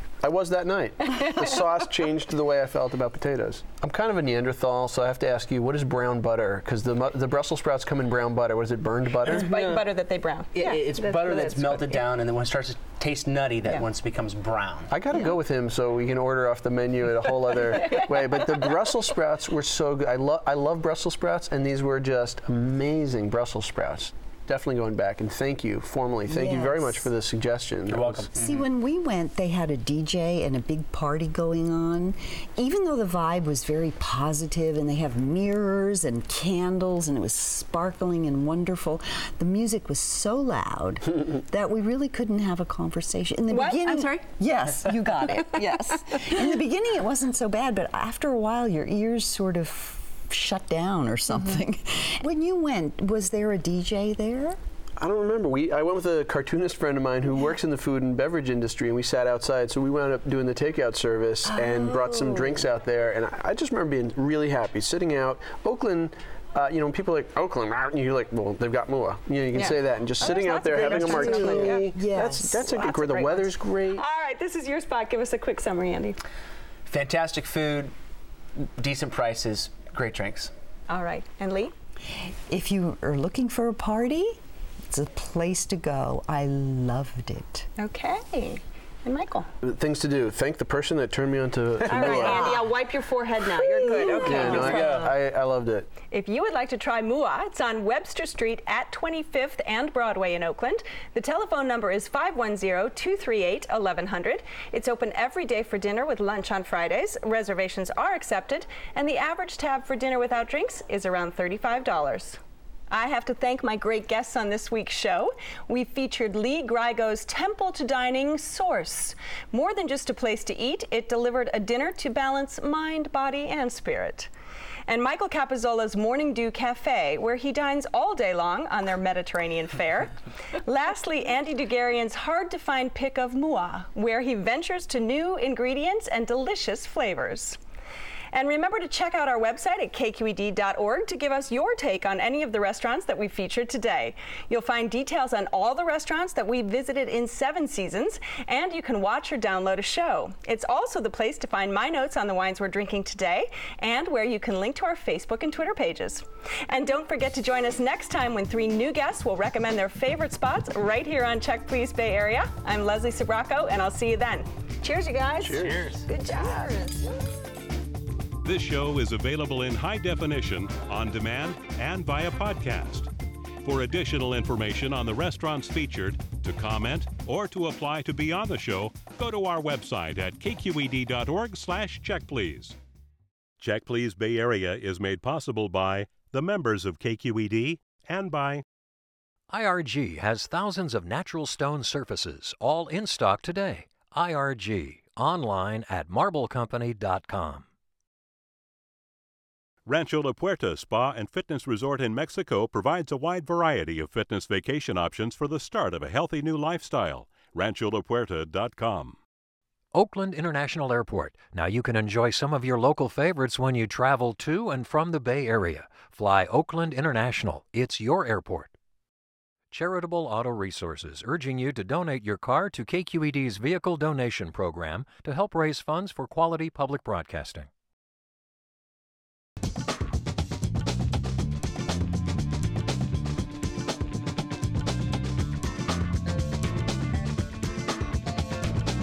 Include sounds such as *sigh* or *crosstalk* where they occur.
I was that night. the sauce changed the way I felt about potatoes. I'm kind of a Neanderthal, so I have to ask you, what is brown butter? Because the, the Brussels sprouts come in brown butter. Was it burned butter? It's white butter that they brown. It- it's butter that's melted yeah. down, and then when it starts to taste nutty, that Yeah. once becomes brown. I got to go with him so we can order off the menu in a whole other *laughs* way. But the Brussels sprouts were so good. I, love I love Brussels sprouts, and these were just amazing Brussels sprouts. Definitely going back. And thank you formally. Thank you very much for the suggestion. You're That welcome. was- See, mm-hmm. when we went, they had a DJ and a big party going on. Even though the vibe was very positive and they have mirrors and candles and it was sparkling and wonderful, the music was so loud *laughs* that we really couldn't have a conversation. In the What? I'm sorry? Yes, you got it. yes. In the beginning, it wasn't so bad, but after a while, your ears sort of shut down or something. When you went, was there a DJ there? I don't remember. We I went with a cartoonist friend of mine who works in the food and beverage industry, and we sat outside. So we wound up doing the takeout service and brought some drinks out there. And I, I just remember being really happy sitting out. Oakland. Uh, you know, when people are like Oakland, and you're like, well, they've got Mua. You know, you can Yeah. say that, and just Oh, sitting out there having a restaurants in Oakland, martini. yeah. That's that's a Lots good. Where the great weather's great. All right, this is your spot. Give us a quick summary, Andy. Fantastic food, decent prices, great drinks. All right, and Lee? If you are looking for a party, it's a place to go. I loved it. Okay. And Michael? Things to do. Thank the person that turned me on to, to All right, Mua. Andy, I'll wipe your forehead now. You're good. Okay. Yeah, no, I, for- I, I loved it. If you would like to try Mua, it's on Webster Street at 25th and Broadway in Oakland. The telephone number is 510-238-1100. It's open every day for dinner with lunch on Fridays. Reservations are accepted, and the average tab for dinner without drinks is around $35. I have to thank my great guests on this week's show. We featured Lee Grigo's Temple to Dining Source. More than just a place to eat, it delivered a dinner to balance mind, body, and spirit. And Michael Capizzola's Morning Dew Cafe, where he dines all day long on their Mediterranean fare. *laughs* Lastly, Andy Dugarian's hard to find pick of Mua, where he ventures to new ingredients and delicious flavors. And remember to check out our website at kqed.org to give us your take on any of the restaurants that we featured today. You'll find details on all the restaurants that we visited in seven seasons, and you can watch or download a show. It's also the place to find my notes on the wines we're drinking today, and where you can link to our Facebook and Twitter pages. And don't forget to join us next time when three new guests will recommend their favorite spots right here on Check Please Bay Area. I'm Leslie Sbrocco, and I'll see you then. Cheers, you guys. Cheers. Good job. This show is available in high definition, on demand, and via podcast. For additional information on the restaurants featured, to comment, or to apply to be on the show, go to our website at kqed.org slash checkplease. Check Please Bay Area is made possible by the members of KQED and by IRG has thousands of natural stone surfaces, all in stock today. IRG, online at marblecompany.com. Rancho La Puerta Spa and Fitness Resort in Mexico provides a wide variety of fitness vacation options for the start of a healthy new lifestyle. RanchoLaPuerta.com. Oakland International Airport. Now you can enjoy some of your local favorites when you travel to and from the Bay Area. Fly Oakland International. It's your airport. Charitable Auto Resources urging you to donate your car to KQED's vehicle donation program to help raise funds for quality public broadcasting.